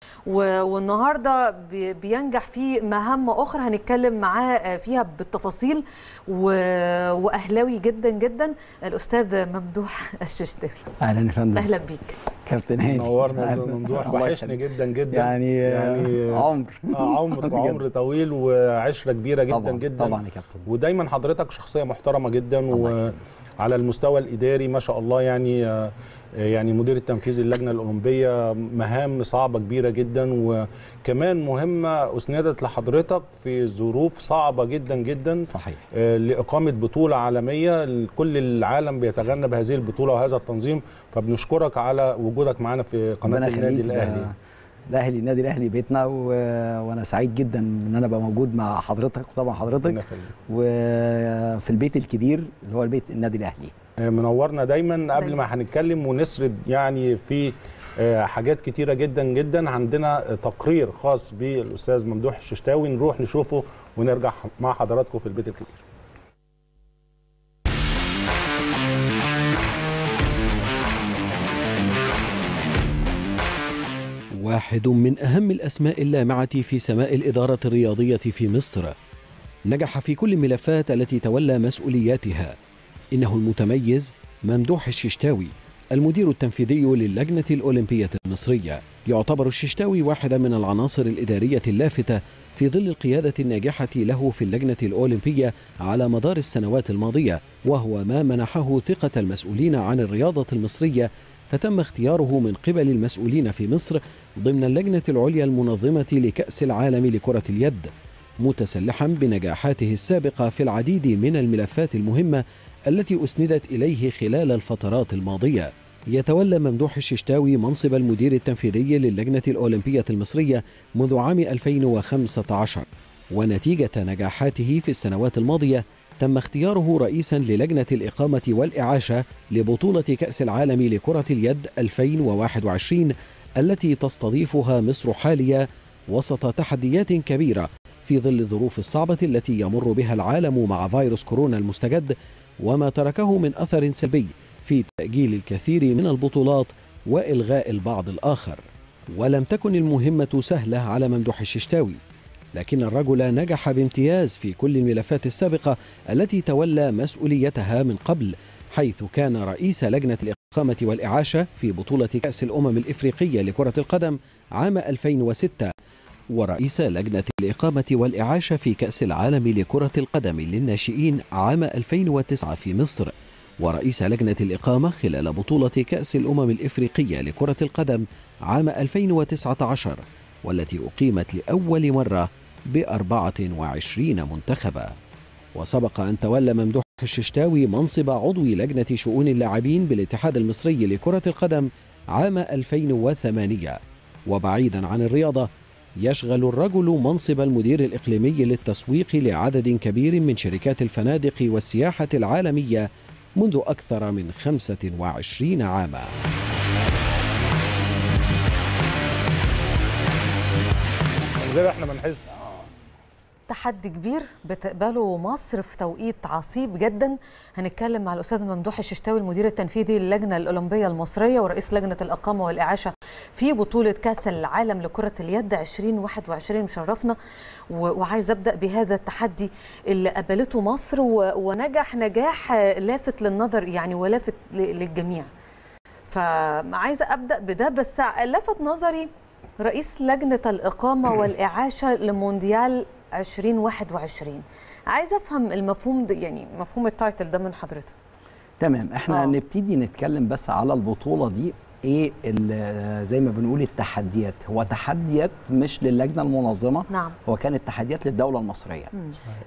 والنهارده بي- بينجح في مهام أخرى هنتكلم معاه فيها بالتفاصيل و- واهلاوي جدا جدا الأستاذ ممدوح الششتري أهلا يا فندم. أهلا بيك. كابتن هاني. نورنا أهلاً. أستاذ ممدوح. وحشني. جدا جدا. يعني, يعني عمر. آه عمر بجد. وعمر طويل وعشرة كبيرة جدا طبعا جدا. طبعا يا كابتن. ودايما حضرتك شخصية محترمة جدا. وعلى المستوى الإداري ما شاء الله يعني آه، يعني مدير التنفيذي اللجنة الأولمبية مهام صعبة كبيرة جدا وكمان مهمة أسندت لحضرتك في ظروف صعبة جدا جدا صحيح. آه، لإقامة بطولة عالمية. كل العالم بيتغنى بهذه البطولة وهذا التنظيم فبنشكرك على وجودك معنا في قناة النادي الأهلي. الاهلي النادي الأهلي بيتنا و... وأنا سعيد جدا إن أنا أبقى موجود مع حضرتك وطبعا حضرتك. وفي البيت الكبير اللي هو البيت النادي الأهلي. منورنا دايما قبل دايماً. ما هنتكلم ونسرد يعني في آه، حاجات كتيرة جدا جدا. عندنا تقرير خاص بالأستاذ ممدوح الششتاوي نروح نشوفه ونرجع مع حضراتكم في البيت الكبير. واحد من أهم الأسماء اللامعة في سماء الإدارة الرياضية في مصر. نجح في كل الملفات التي تولى مسؤولياتها. إنه المتميز ممدوح الششتاوي المدير التنفيذي للجنة الأولمبية المصرية. يعتبر الششتاوي واحدة من العناصر الإدارية اللافتة في ظل القيادة الناجحة له في اللجنة الأولمبية على مدار السنوات الماضية وهو ما منحه ثقة المسؤولين عن الرياضة المصرية فتم اختياره من قبل المسؤولين في مصر ضمن اللجنة العليا المنظمة لكأس العالم لكرة اليد متسلحا بنجاحاته السابقة في العديد من الملفات المهمة التي أسندت إليه خلال الفترات الماضية. يتولى ممدوح الششتاوي منصب المدير التنفيذي للجنة الأولمبية المصرية منذ عام 2015 ونتيجة نجاحاته في السنوات الماضية تم اختياره رئيسا للجنة الإقامة والإعاشة لبطولة كأس العالم لكرة اليد 2021 التي تستضيفها مصر حاليا وسط تحديات كبيرة في ظل الظروف الصعبة التي يمر بها العالم مع فيروس كورونا المستجد وما تركه من أثر سلبي في تأجيل الكثير من البطولات وإلغاء البعض الآخر. ولم تكن المهمة سهلة على ممدوح الششتاوي لكن الرجل نجح بامتياز في كل الملفات السابقة التي تولى مسؤوليتها من قبل حيث كان رئيس لجنة الإقامة والإعاشة في بطولة كأس الأمم الإفريقية لكرة القدم عام 2006 ورئيس لجنة الإقامة والإعاشة في كأس العالم لكرة القدم للناشئين عام 2009 في مصر. ورئيس لجنة الإقامة خلال بطولة كأس الأمم الإفريقية لكرة القدم عام 2019 والتي أقيمت لأول مرة بأربعة وعشرين منتخبا. وسبق أن تولى ممدوح الششتاوي منصب عضو لجنة شؤون اللاعبين بالاتحاد المصري لكرة القدم عام 2008 وبعيدا عن الرياضة يشغل الرجل منصب المدير الإقليمي للتسويق لعدد كبير من شركات الفنادق والسياحة العالمية منذ أكثر من 25 عاماً. غير إحنا ما نحس. تحدي كبير بتقبله مصر في توقيت عصيب جدا. هنتكلم مع الأستاذ ممدوح الششتاوي المدير التنفيذي للجنة الأولمبية المصرية ورئيس لجنة الإقامة والإعاشة في بطولة كأس العالم لكرة اليد 2021 مشرفنا وعايز أبدأ بهذا التحدي اللي قبلته مصر ونجح نجاح لافت للنظر يعني ولافت للجميع. فعايزه أبدأ بده بس لفت نظري رئيس لجنة الإقامة والإعاشة لمونديال 2021 عايزه افهم المفهوم ده يعني مفهوم التايتل ده من حضرتك. تمام. إحنا آه. نبتدي نتكلم بس على البطولة دي إيه ال- زي ما بنقول التحديات. هو تحديات مش للجنة المنظمة نعم. هو كانت تحديات للدولة المصرية.